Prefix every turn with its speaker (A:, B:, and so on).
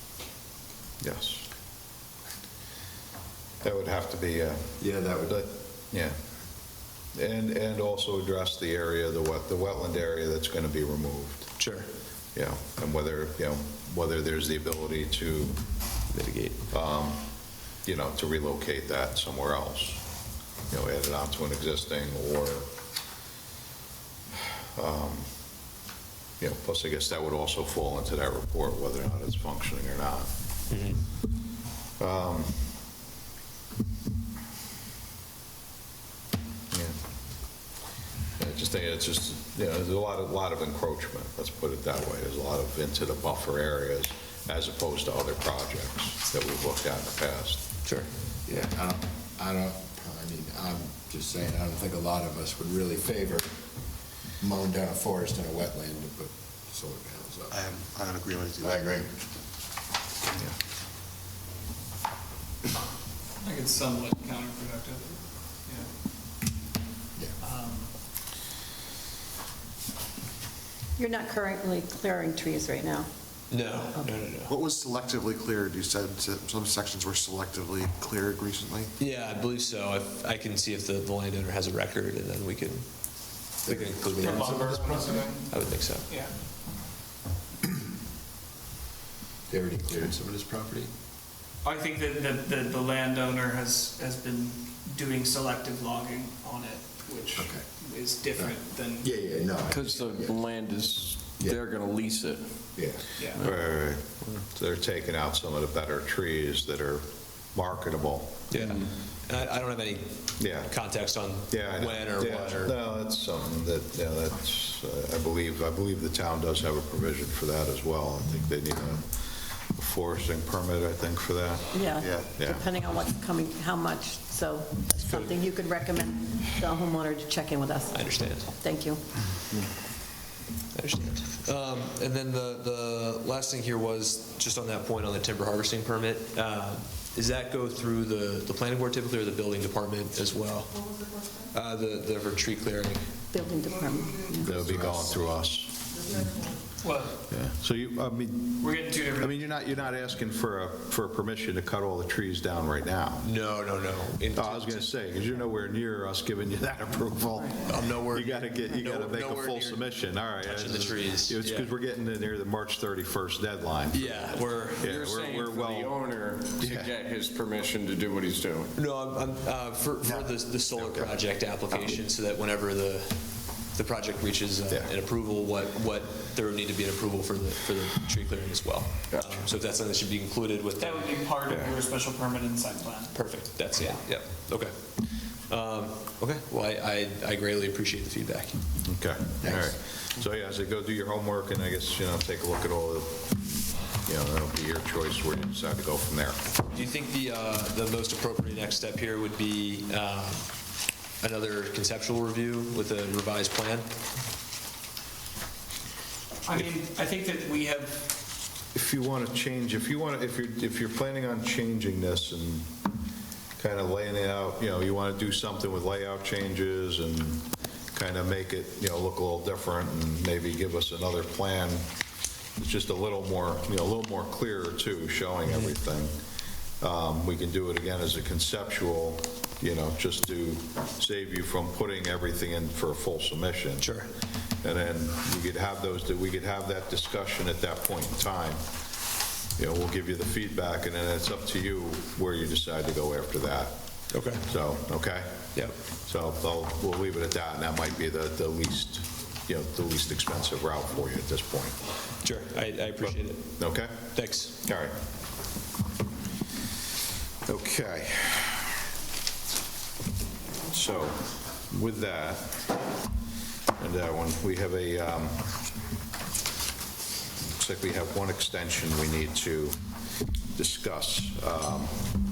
A: Yes. That would have to be, uh,
B: Yeah, that would,
A: that- yeah. And, and also address the area, the wet, the wetland area that's going to be removed,
C: Sure.
A: you know, and whether, you know, whether there's the ability to,
C: Mitigate.
A: you know, to relocate that somewhere else, you know, add it onto an existing or, um, you know, plus I guess that would also fall into that report, whether or not it's functioning or not. Um, yeah. I just think it's just, you know, there's a lot of, lot of encroachment, let's put it that way. There's a lot of into the buffer areas as opposed to other projects that we've looked at in the past.
C: Sure.
B: yeah, I don't, I don't, I mean, I'm just saying, I don't think a lot of us would really favor mowing down a forest and a wetland to put solar panels
D: I
B: up.
D: am, I would agree with you.
B: I agree.
E: I think it's somewhat counterproductive, yeah.
B: Yeah.
E: Um,
F: You're not currently clearing trees right now.
C: No, no, no, no.
D: What was selectively cleared? You said that some sections were selectively cleared recently?
C: Yeah, I believe so. If- I can see if the the landowner has a record, and then we can, we can include
E: For
C: it.
E: lumber, I'm assuming,
C: I would think so.
E: yeah.
B: They already cleared some of this property?
E: I think that the, the, the landowner has, has been doing selective logging on it, which
B: Okay.
E: is different than,
B: Yeah, yeah, no. I-
G: Because the land is, they're going to lease it.
B: uh, Yeah.
E: yeah.
A: Right, So they're taking out some of the better trees that are marketable.
C: Yeah. And I I don't have any
A: Yeah.
C: context on
A: Yeah. I know.
C: when or
A: Yeah,
C: what or,
A: No, that's something that, yeah, that's, uh, I believe, I believe the town does have a provision for that as well. I think they need a foresting permit, I think, for that.
F: Yeah.
A: Yeah.
F: Depending on what's coming, how much, so that's something you could recommend the homeowner to check in with us.
C: I understand,
F: Thank you.
C: I understand. Um, And then the, the last thing here was, just on that point on the timber harvesting permit, uh, does that go through the, the planning board typically or the building department as well? Uh, The, the for tree clearing.
F: Building department. yeah.
A: That'll be going through us.
E: Well,
A: Yeah. So you, I mean,
E: we're getting two
A: I
E: different,
A: mean, you're not, you're not asking for a, for permission to cut all the trees down right now.
C: No, no, no. In-
A: Oh, I was going to say, because you're nowhere near us giving you that approval.
C: I'm nowhere-
A: You got to get, you got to
C: No-
A: make a
C: nowhere
A: full
C: near
A: submission, all right.
C: touching the trees,
A: It's
C: yeah.
A: because we're getting to near the March 31st deadline.
C: Yeah, we're,
A: Yeah,
G: You're
A: we're-
G: saying
A: we're
G: for the
A: well-
G: owner to
A: Yeah.
G: get his permission to do what he's doing.
C: No, I'm, I'm, uh, for, for the, the solar project application, so that whenever the, the project reaches uh,
A: Yeah.
C: an approval, what, what, there would need to be an approval for the, for the tree clearing as well.
G: Gotcha.
C: Um, So if that's something that should be included with.
E: that would be part of your special permit and site plan.
C: Perfect, that's it, yep, okay. Um, Okay, well, I, I I greatly appreciate the feedback.
A: Okay, all right. So, yeah, so go do your homework, and I guess, you know, take a look at all the, you know, that'll be your choice where you decide to go from there.
C: Do you think the, uh, the most appropriate next step here would be um, another conceptual review with a revised plan?
E: I mean, I think that we have
A: If you want to change, if you want, to, if you're, if you're planning on changing this and kind of laying it out, you know, you want to do something with layout changes and kind of make it, you know, look a little different, and maybe give us another plan that's just a little more, you know, a little more clear, too, showing everything. Um, We can do it again as a conceptual, you know, just to save you from putting everything in for a full submission.
C: Sure.
A: And then we could have those, that we could have that discussion at that point in time. You know, we'll give you the feedback, and then it's up to you where you decide to go after that.
C: Okay.
A: So, okay?
C: Yep,
A: So I'll- we'll leave it at that, and that might be the the least, you know, the least expensive route for you at this point.
C: sure, I, I appreciate it,
A: Okay?
C: thanks.
A: All right. Okay. So with that, and that one, we have a, um, looks like we have one extension we need to discuss. Uh,